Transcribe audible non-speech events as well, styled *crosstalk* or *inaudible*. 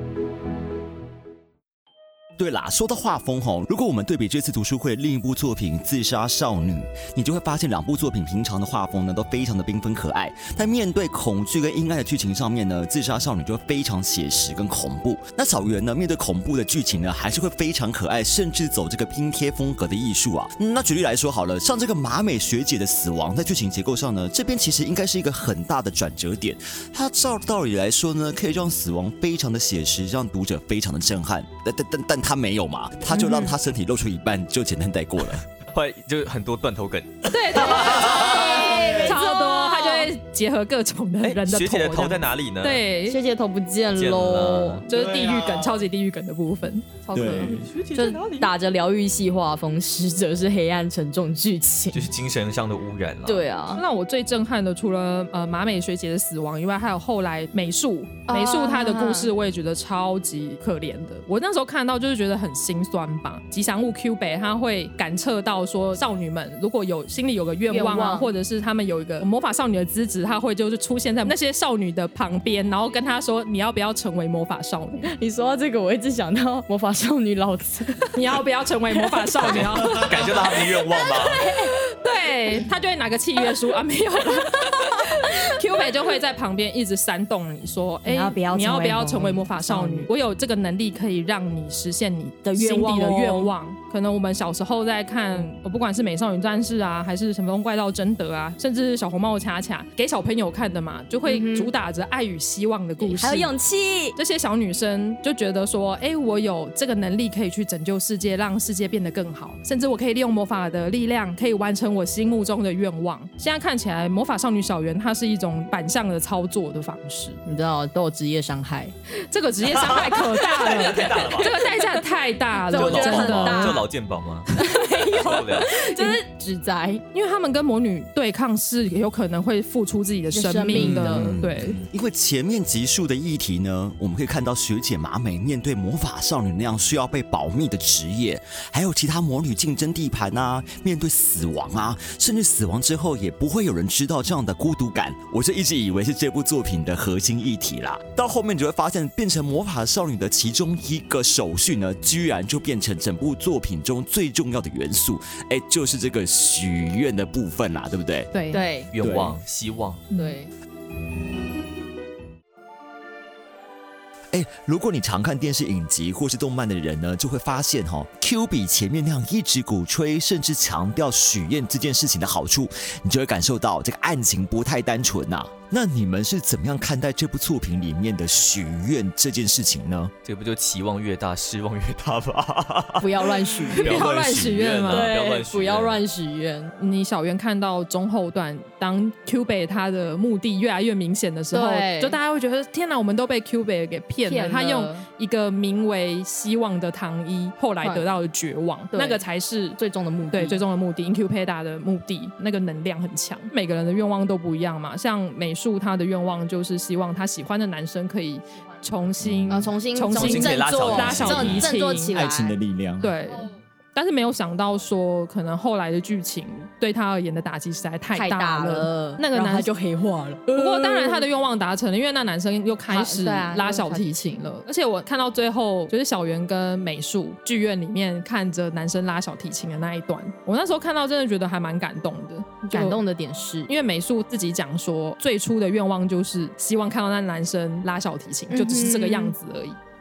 对啦，说到画风吼，如果我们对比这次读书会另一部作品《自杀少女》，你就会发现两部作品平常的画风呢都非常的缤纷可爱，但面对恐惧跟阴暗的剧情上面呢，《自杀少女》就会非常写实跟恐怖。那草原呢，面对恐怖的剧情呢，还是会非常可爱，甚至走这个拼贴风格的艺术啊。嗯那举例来说好了，像这个马美学姐的死亡，在剧情结构上呢，这边其实应该是一个很大的转折点。它照道理来说呢，可以让死亡非常的写实，让读者非常的震撼。但但但但他没有嘛，他就让他身体露出一半，就简单带过了。后来就很多断头梗。对对，没超错多，他就会结合各种的哎，人的学姐的头在这样？哪里呢？，对，学姐头不见见喽了，就是地对狱啊梗，超级地狱梗的部分。超可对能。，就是打着疗愈系画风，实则是黑暗沉重剧情就。是精神上的污染了。对啊，那我最震撼的，除了呃马美学姐的死亡以外，还有后来美术，啊美术她的故事我也觉得超级可怜的。我那时候看到就是觉得很心酸吧。吉祥物 Q 北他会感测到说，少女们如果有心里有个愿望啊，愿望或者是他们有一个魔法少女的资质，他会就是出现在那 *laughs* 些少女的旁边，然后跟她说你要不要成为魔法少女？你说到这个，我一直想到魔法少女老子，你要不要成为魔法少女啊？感觉到他们的愿望吧。对他就会拿个契 *laughs* 约书啊，没有了。Q 美就会在旁边一直煽动你说：“哎、你要不要你要不要成为成为魔魔法法少少女女？我有这个能力可以让你实现你的心愿望底的哦愿望。可能我们小时候在看，呃不管是《美少女战士》啊，还是《乘风怪盗贞德》啊，甚至是《小红帽恰恰》，给小朋友看的嘛，就会主打着爱与希望的故事。嗯还有勇气。这些小女生就觉得说，哎、我有这个能力可以去拯救世界，让世界变得更好，甚至我可以利用魔法的力量，可以完成我心目中的愿望。现在看起来，魔法少女小圆它是一种反向的操作的方式，你知道都有职业伤害， *laughs* 这个职业伤害可大了，太大了吧这个代价太大了，这就我老觉得宝很吗？大就老健保吗？没有，就是职灾。因为他们跟魔女对抗是有可能会付出自己的生命的，生命对。因为前面集数的议题呢，我们可以看到学姐马美面对魔法少女那样需要被保密的职业，还有其他魔女竞争地盘啊，面对死亡啊，甚至死亡之后也不会有人知道这样的孤独感。我是一直以为是这部作品的核心议题啦，到后面你就会发现，变成魔法少女的其中一个手续呢，居然就变成整部作品中最重要的元素，哎，就是这个许愿的部分啦，对不对？对对愿望、希望，对，哎，如果你常看电视影集或是动漫的人呢，就会发现哈、哦、，Q 比前面那样一直鼓吹甚至强调许愿这件事情的好处，你就会感受到这个案情不太单纯呐、那你们是怎么样看待这部作品里面的许愿这件事情呢？这不就期望越大，失望越大吧？不要乱 *laughs* 许不愿，要乱许愿啊不要乱对，许愿不要乱许愿。你小圆看到中后段，当 Q 北他的目的越来越明显的时候，对就大家会觉得天哪，我们都被 Q 北给骗了。骗了他用一个名为希望的糖衣，后来得到了绝望，对嗯那个才是最。最终的目的，对最终的目的，Incubata 的目的，那个能量很强。每个人的愿望都不一样嘛，像美术，他的愿望就是希望他喜欢的男生可以重新啊，重新重新新可以振拉小作，提琴振振作起来爱。情的力量，，对，但是没有想到说，可能后来的剧情对他而言的打击实在太太大大了。了，那个男然后他就黑化了。不过当然他的愿望达成了，因为那男生又开始好对啊拉小提琴了。而且我看到最后，就是小圆跟美术剧院里面看着男生拉小提琴的那一段，我那时候看到真的觉得还蛮感动的，就感。动的点是，因为美术自己讲说，最初的愿望就是希望看到那男生拉小提嗯琴，就只是这个样子而已。 *laughs*